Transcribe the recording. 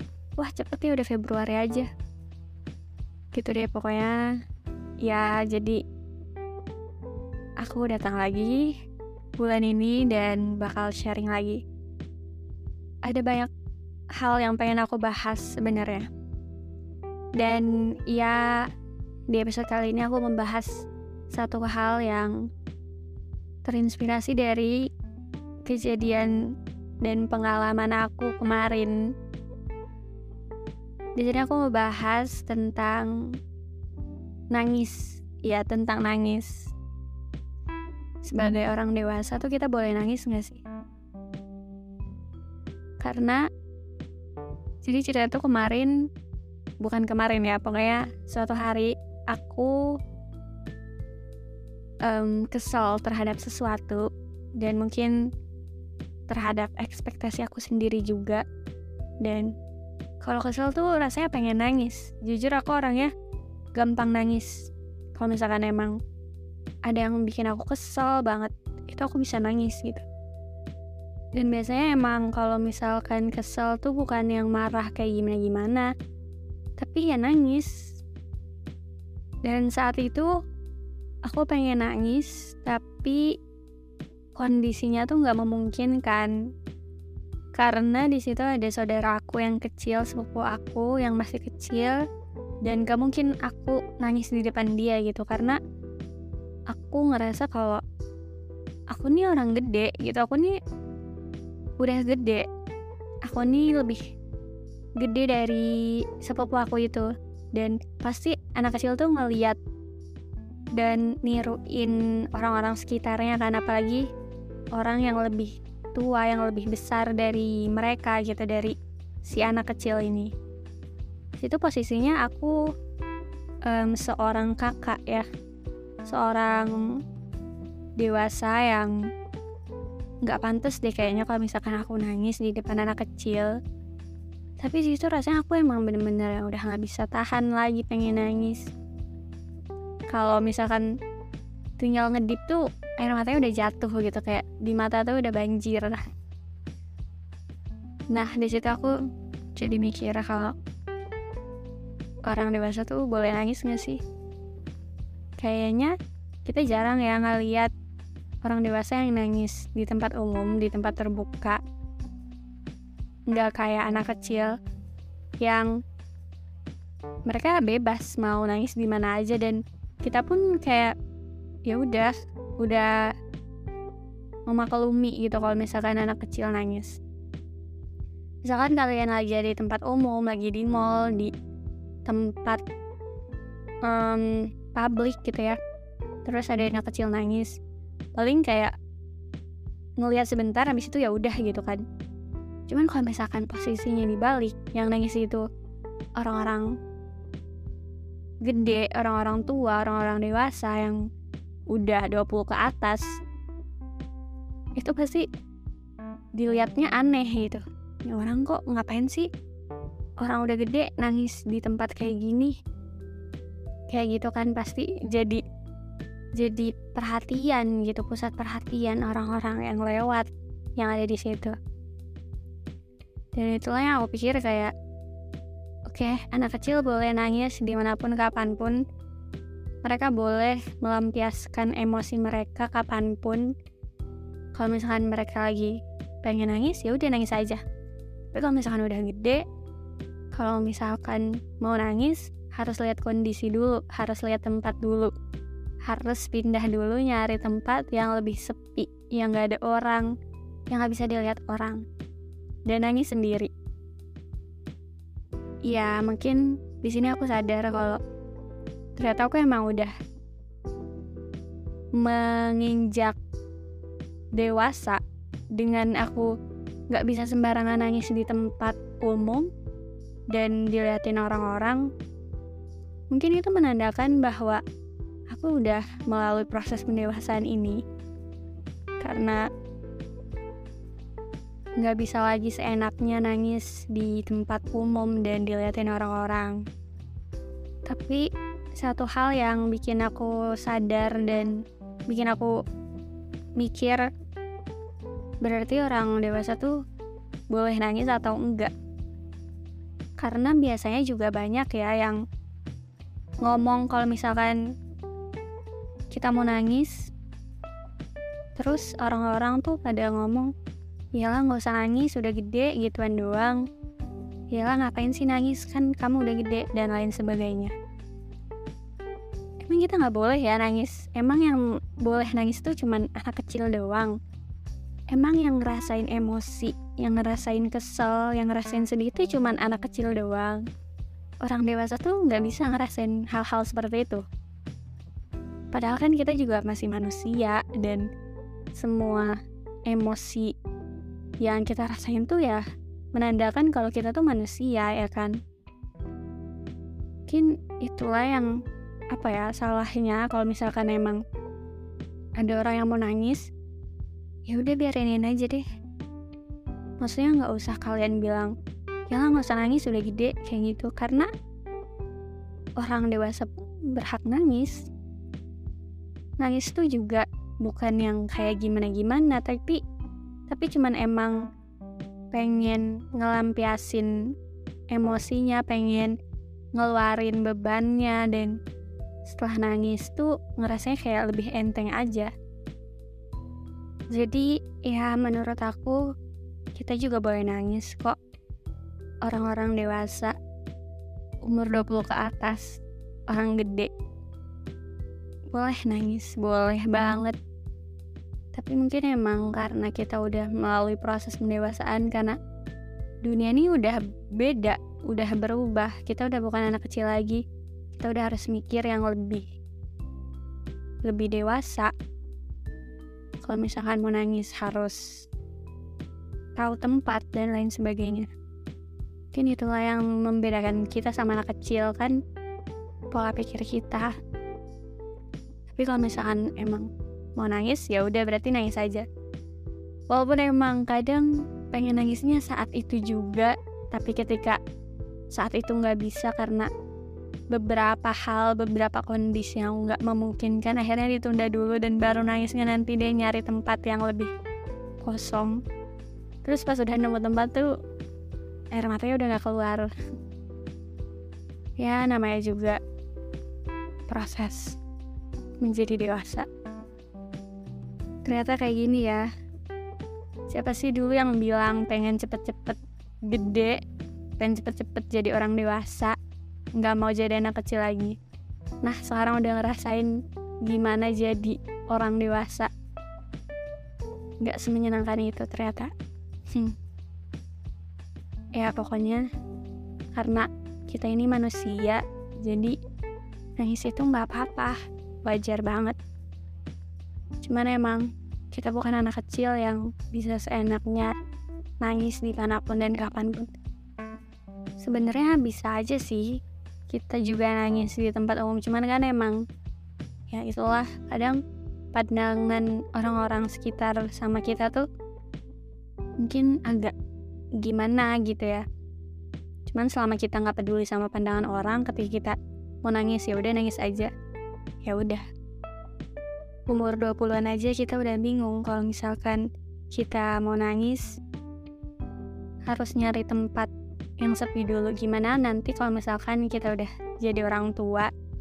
wah cepet ya udah Februari aja. Gitu deh pokoknya ya jadi aku datang lagi bulan ini dan bakal sharing lagi. Ada banyak hal yang pengen aku bahas sebenarnya. Dan ya di episode kali ini aku membahas satu hal yang terinspirasi dari kejadian dan pengalaman aku kemarin. Di sini aku membahas tentang nangis, ya tentang nangis. Sebagai orang dewasa tuh kita boleh nangis nggak sih? Karena jadi cerita tuh kemarin bukan kemarin ya, pokoknya suatu hari aku um, kesel terhadap sesuatu dan mungkin terhadap ekspektasi aku sendiri juga. Dan kalau kesel tuh rasanya pengen nangis. Jujur aku orangnya gampang nangis. Kalau misalkan emang ada yang bikin aku kesel banget itu aku bisa nangis gitu dan biasanya emang kalau misalkan kesel tuh bukan yang marah kayak gimana-gimana. Tapi ya nangis. Dan saat itu aku pengen nangis tapi kondisinya tuh nggak memungkinkan. Karena di situ ada saudara aku yang kecil sepupu aku yang masih kecil. Dan gak mungkin aku nangis di depan dia gitu karena aku ngerasa kalau aku nih orang gede gitu aku nih udah gede. Aku nih lebih gede dari sepupu aku itu. Dan pasti anak kecil tuh ngeliat dan niruin orang-orang sekitarnya kan apalagi orang yang lebih tua yang lebih besar dari mereka gitu dari si anak kecil ini. Situ posisinya aku um, seorang kakak ya. Seorang dewasa yang nggak pantas deh kayaknya kalau misalkan aku nangis di depan anak kecil. Tapi situ rasanya aku emang bener-bener udah nggak bisa tahan lagi pengen nangis. Kalau misalkan tinggal ngedip tuh air matanya udah jatuh gitu kayak di mata tuh udah banjir. Nah di situ aku jadi mikir kalau orang dewasa tuh boleh nangis gak sih? Kayaknya kita jarang ya ngeliat orang dewasa yang nangis di tempat umum di tempat terbuka. Nggak kayak anak kecil yang mereka bebas mau nangis di mana aja dan kita pun kayak ya udah udah memaklumi gitu kalau misalkan anak kecil nangis. Misalkan kalian lagi di tempat umum lagi di mall di tempat um, publik gitu ya terus ada anak kecil nangis paling kayak ngelihat sebentar habis itu ya udah gitu kan cuman kalau misalkan posisinya dibalik yang nangis itu orang-orang gede, orang-orang tua, orang-orang dewasa yang udah 20 ke atas itu pasti dilihatnya aneh gitu. Ya orang kok ngapain sih orang udah gede nangis di tempat kayak gini? Kayak gitu kan pasti jadi jadi perhatian gitu, pusat perhatian orang-orang yang lewat yang ada di situ. Dan itulah yang aku pikir kayak Oke, anak kecil boleh nangis di mana pun kapan pun. Mereka boleh melampiaskan emosi mereka kapan pun. Kalau misalkan mereka lagi pengen nangis, ya udah nangis aja. Tapi kalau misalkan udah gede, kalau misalkan mau nangis, harus lihat kondisi dulu, harus lihat tempat dulu. Harus pindah dulu nyari tempat yang lebih sepi, yang gak ada orang, yang gak bisa dilihat orang. Dan nangis sendiri ya mungkin di sini aku sadar kalau ternyata aku emang udah menginjak dewasa dengan aku nggak bisa sembarangan nangis di tempat umum dan dilihatin orang-orang mungkin itu menandakan bahwa aku udah melalui proses pendewasaan ini karena nggak bisa lagi seenaknya nangis di tempat umum dan dilihatin orang-orang. Tapi satu hal yang bikin aku sadar dan bikin aku mikir berarti orang dewasa tuh boleh nangis atau enggak. Karena biasanya juga banyak ya yang ngomong kalau misalkan kita mau nangis terus orang-orang tuh pada ngomong Iyalah gak usah nangis, udah gede gituan doang. Iyalah ngapain sih nangis, kan kamu udah gede, dan lain sebagainya. Emang kita gak boleh ya nangis? Emang yang boleh nangis tuh cuman anak kecil doang? Emang yang ngerasain emosi, yang ngerasain kesel, yang ngerasain sedih itu cuman anak kecil doang? Orang dewasa tuh gak bisa ngerasain hal-hal seperti itu. Padahal kan kita juga masih manusia dan semua emosi yang kita rasain tuh ya menandakan kalau kita tuh manusia ya kan? Mungkin itulah yang apa ya salahnya kalau misalkan emang ada orang yang mau nangis ya udah biarin aja deh. Maksudnya nggak usah kalian bilang ya lah nggak usah nangis udah gede kayak gitu. Karena orang dewasa pun berhak nangis nangis tuh juga bukan yang kayak gimana gimana tapi tapi cuman emang pengen ngelampiasin emosinya pengen ngeluarin bebannya dan setelah nangis tuh ngerasanya kayak lebih enteng aja. Jadi ya menurut aku kita juga boleh nangis kok. Orang-orang dewasa umur 20 ke atas orang gede boleh nangis boleh banget. Tapi mungkin emang karena kita udah melalui proses pendewasaan karena dunia ini udah beda udah berubah. Kita udah bukan anak kecil lagi. Kita udah harus mikir yang lebih lebih dewasa. Kalau misalkan mau nangis harus tahu tempat dan lain sebagainya. Mungkin itulah yang membedakan kita sama anak kecil kan? Pola pikir kita tapi kalau misalkan emang mau nangis ya udah berarti nangis aja walaupun emang kadang pengen nangisnya saat itu juga tapi ketika saat itu nggak bisa karena beberapa hal, beberapa kondisi yang nggak memungkinkan akhirnya ditunda dulu dan baru nangisnya nanti dia nyari tempat yang lebih kosong. Terus pas udah nemu tempat tuh air matanya udah nggak keluar. Ya namanya juga proses menjadi dewasa. Ternyata kayak gini ya. Siapa sih dulu yang bilang pengen cepet-cepet gede, pengen cepet-cepet jadi orang dewasa, nggak mau jadi anak kecil lagi. Nah sekarang udah ngerasain gimana jadi orang dewasa. Nggak semenyenangkan itu ternyata. Hmm. Ya pokoknya karena kita ini manusia, jadi nangis itu nggak apa-apa, wajar banget. Cuman emang kita bukan anak kecil yang bisa seenaknya nangis di di mana pun dan kapan pun. Sebenarnya bisa aja sih kita juga nangis di tempat umum cuman kan emang ya itulah kadang pandangan orang-orang sekitar sama kita tuh mungkin agak gimana gitu ya cuman selama kita nggak peduli sama pandangan orang ketika kita mau nangis ya udah nangis aja ya udah. Umur 20-an aja kita udah bingung kalau misalkan kita mau nangis harus nyari tempat yang sepi dulu. Gimana nanti kalau misalkan kita udah jadi orang tua